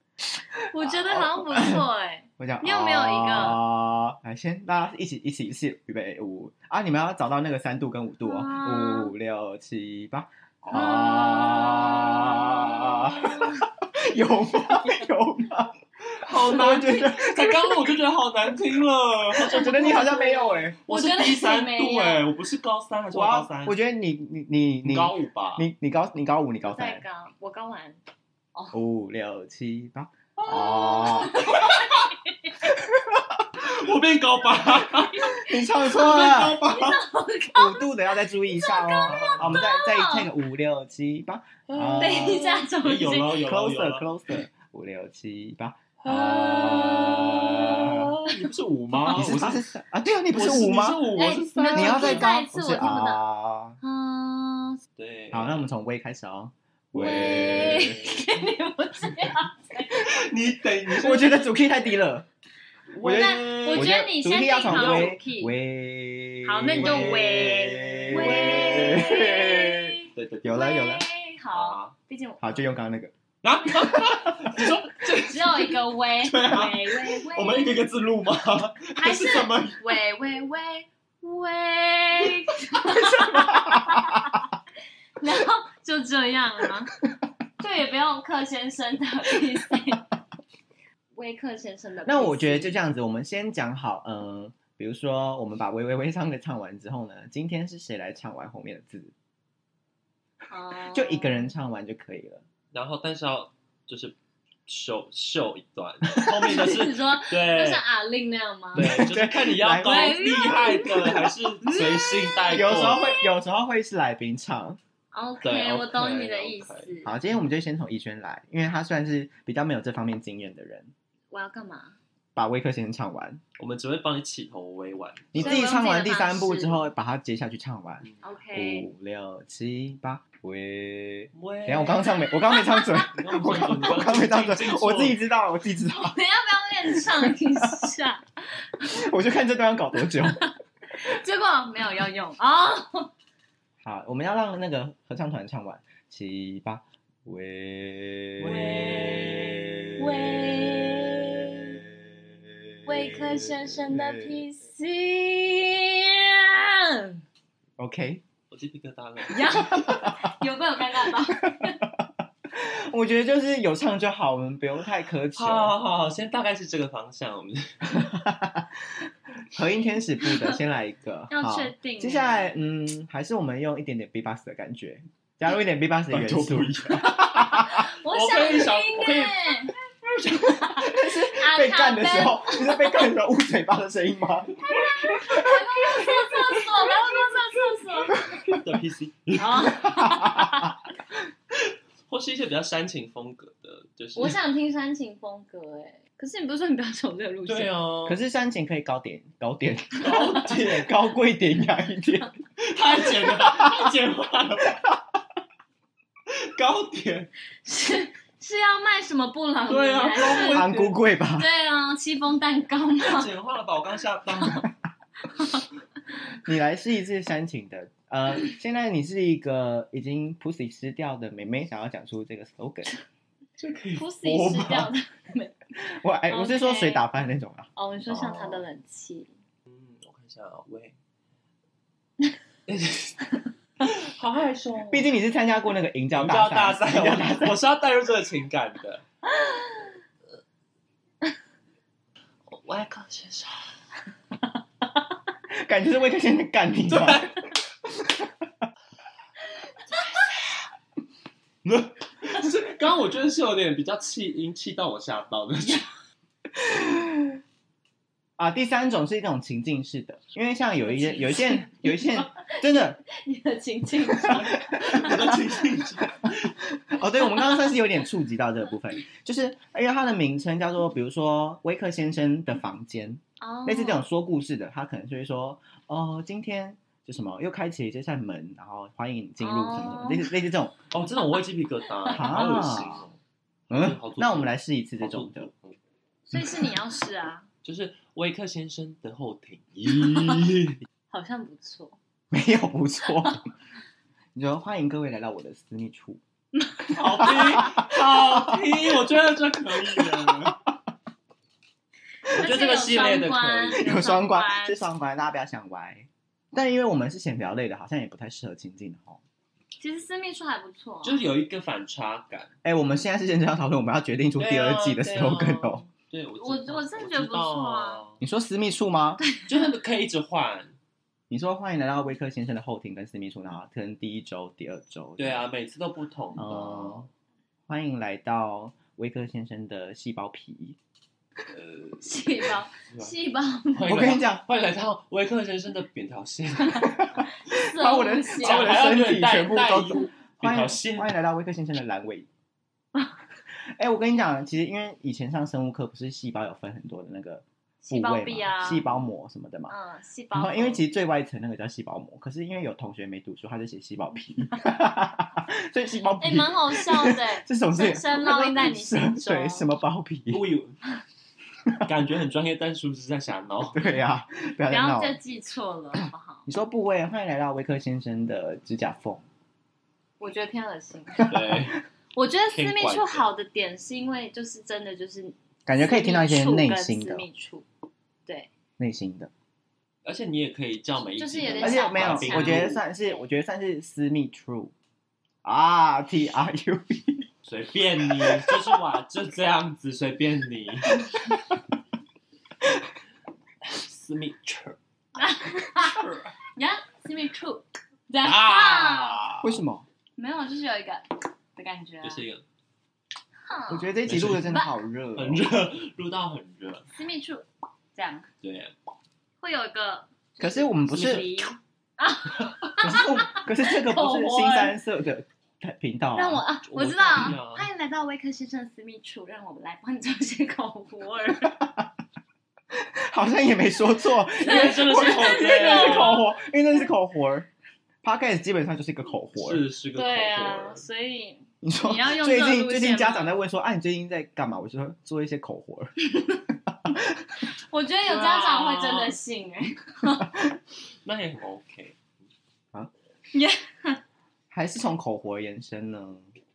我觉得好像不错哎。我讲。你有没有一个哦来，先大家一起一起一起预备五啊！你们要找到那个三度跟五度啊哦，五六七八。啊啊， 嗯有吗？ 有吗？好我难觉听，得，才刚录我就觉得好难听了。我觉得你好像没有哎。我是觉得第你三没度有哎，我不是高三还是我我高要三，？我觉得你你你你你高五啊吧。你你高你高五，你高再三，高，我高完。五六七八。哦， 我变高 八，你唱错了。我 五度的要再注意一下哦。好，我们再再 take 五六七八啊嗯等一下，怎么有了有了有，closer 了。 closer，五六七八。啊，啊！你不是五吗？你我是八是三啊？对啊，你不是我五吗？你是五，我哎是三。你你要再再高，一次不是我听不到啊。啊，对，好， 那我们从 V 开始哦。喂，你不这样。你等，你我觉得主 key 太低了。我觉那我我觉得你主先 key 定要从好主 V key。 V。好那你就喂喂。喂，对对对 有了有了，喂好，，毕竟我好，就用刚刚那个。啊！你说这只有一个喂 喂对啊喂喂，我们一个一个字录吗？哎还是怎么？喂喂喂喂，然后就这样啊，就也不用克先生的意思，威克先生的意思。那我觉得就这样子，我们先讲好，嗯，比如说我们把《微微微唱歌》唱完之后呢，今天是谁来唱完后面的字，哦就一个人唱完就可以了。然后但是要就是秀秀一段，后面的 是你说就对像阿令那样吗？对，就是看你要高来厉害的还是随性带过。有时候会，有时候会是来宾唱。对 OK， ，OK，我懂你的意思。好，今天我们就先从逸轩来，因为他算是比较没有这方面经验的人，我要干嘛？把威克先唱完，我们只会帮你起头委婉。你所自以己我用唱自己完的第三步方式之后，把它接下去唱完。 OK，五六七八，喂。喂，等一下，我刚刚唱没，我刚刚没唱 准，我刚我刚刚没唱准，我自己知道，我自己知道，你要不要练唱一下？ 我就看这段要搞多久。 结果没有要用哦。好，我们要让那个合唱团唱完，七八喂喂喂魏克先生的 PC。 OK，我鸡皮疙瘩了。呀， 有没有尴尬到？我觉得就是有唱就好，我们不用太苛求。好好好好，现在大概是这个方向。我们和音天使部的，先来一个。要好确定。接下来，嗯，还是我们用一点点 B b o x 的感觉，加入一点 B b o x 的元素。我我想可以听想我可以哎。阿被干的时候，就是被干的时候捂嘴巴的声音吗？厕所，不要上厕所。的 PC，好，或是一些比较煽情风格的，就是我想听煽情风格哎，可是你不是说你不要走这个路对啊线？哦，可是煽情可以高点，高点，高点高贵典雅一点。太简了，太简化了吧。高点，是是要卖什么布朗尼？对啊还是高韩国贵吧？对啊，戚风蛋糕吗？太简化了吧！我刚下班，你来试一次煽情的。呃，现在你是一个已经 pussy 失掉的妹妹，想要讲出这个 slogan。这可以 pussy 吃掉的。我哎，我是说 OK 水打翻那种啊。哦，你说像他的冷气，嗯，我看一下啊，喂，好害羞哦。毕竟你是参加过那个营我教们叫大大赛，赛营教大，我我是要带入这个情感的。呃我爱康先生，感觉是魏克先生干 你吧？就是刚刚我觉得是有点比较气音，气到我吓到的。啊，第三种是一种情境式的，因为像有一些情有一件有一件真的你的情 境我的情境剧哦，对，我们刚刚算是有点触及到这个部分，就是因为它的名称叫做，比如说威克先生的房间，哦，类似这种说故事的，他可能就会说，哦，今天就什么又开启了这扇门，然后欢迎你进入什么什么，类似类似这种， 哦，真的我会鸡皮疙瘩，好恶心哦。嗯好，那我们来试一次这种好的恐，怖，所以是你要试啊，就是威克先生的后庭。好像不错。 没有不错。 你说欢迎各位来到我的私密处，好听，好听，我觉得这可以 了。我觉得这个系列的可而且以。有双关关，是双关，大家不要想歪。但因为我们是闲聊类的，好像也不太适合情境哦。其实私密处还不错，啊就是有一个反差感。哎、我们现在是认真要讨论，我们要决定出第二季的对啊 slogan 哦。。对啊对，我我知道我真的觉得不错啊，你说私密处吗？ 我知道就是可以一直换。你说欢迎来到威克先生的后庭跟私密处，然后可能第一周、第二周。对啊，每次都不同的。哦，欢迎来到威克先生的细胞皮。呃，细胞细胞我欢迎来到跟你，讲，欢迎来到维克先生的扁桃腺。色把我的物线把我的身体全部都带带欢扁迎桃腺欢迎来到威克先生的阑尾。 哎、我跟你讲，其实因为以前上生物课，不是细胞有分很多的那个部细位胞嘛，壁啊，细胞膜什么的嘛。嗯，细然胞后，壁，因为其实最外层那个叫细胞膜，可是因为有同学没读书，他就写细胞 皮，所以细胞皮，哎，蛮好笑的 这种事深深烙印在你心中 对，什么包皮？不有，感觉很专业，但是不是在瞎闹？对呀、不要不再要闹再了。记错了，好不好？你说部位，欢迎来到威克先生的指甲缝。我觉得偏恶 心。对，我觉得私密处好的点是因为就是真的就是感觉可以听到一些内心私的、密处，对，内心的，而且你也可以叫每一集就是有点而且小没有，小我觉得算是，我觉得算是私密 true 啊，T R U，随便你，就是哇，就这样子，随便 你。私密处 你看私密处，对啊，啊，为什么？没有，就是有一个的感觉啊就。是一个哼我觉得这一集录的真的好热、哦，很热，录到很热，私密处这样对，会有一个可是我们不是，离可是我可是这个不是新三色的频道、啊，让我啊，我知我啊知道道，欢迎来到威克先生的私密处，让我们来帮你做一些口 活儿。好像也没说错，因为真 的是口因为那是对口活，因为那是口活儿。Podcast 基本上就是一个口活儿。是是个口对活啊，，所以你说你要用最这个近路最线近家吗长在问说，啊，你最近在干嘛？我就说做一些口活儿。我觉得有家长会真的信哎、那也很 OK。还是从口活延伸呢？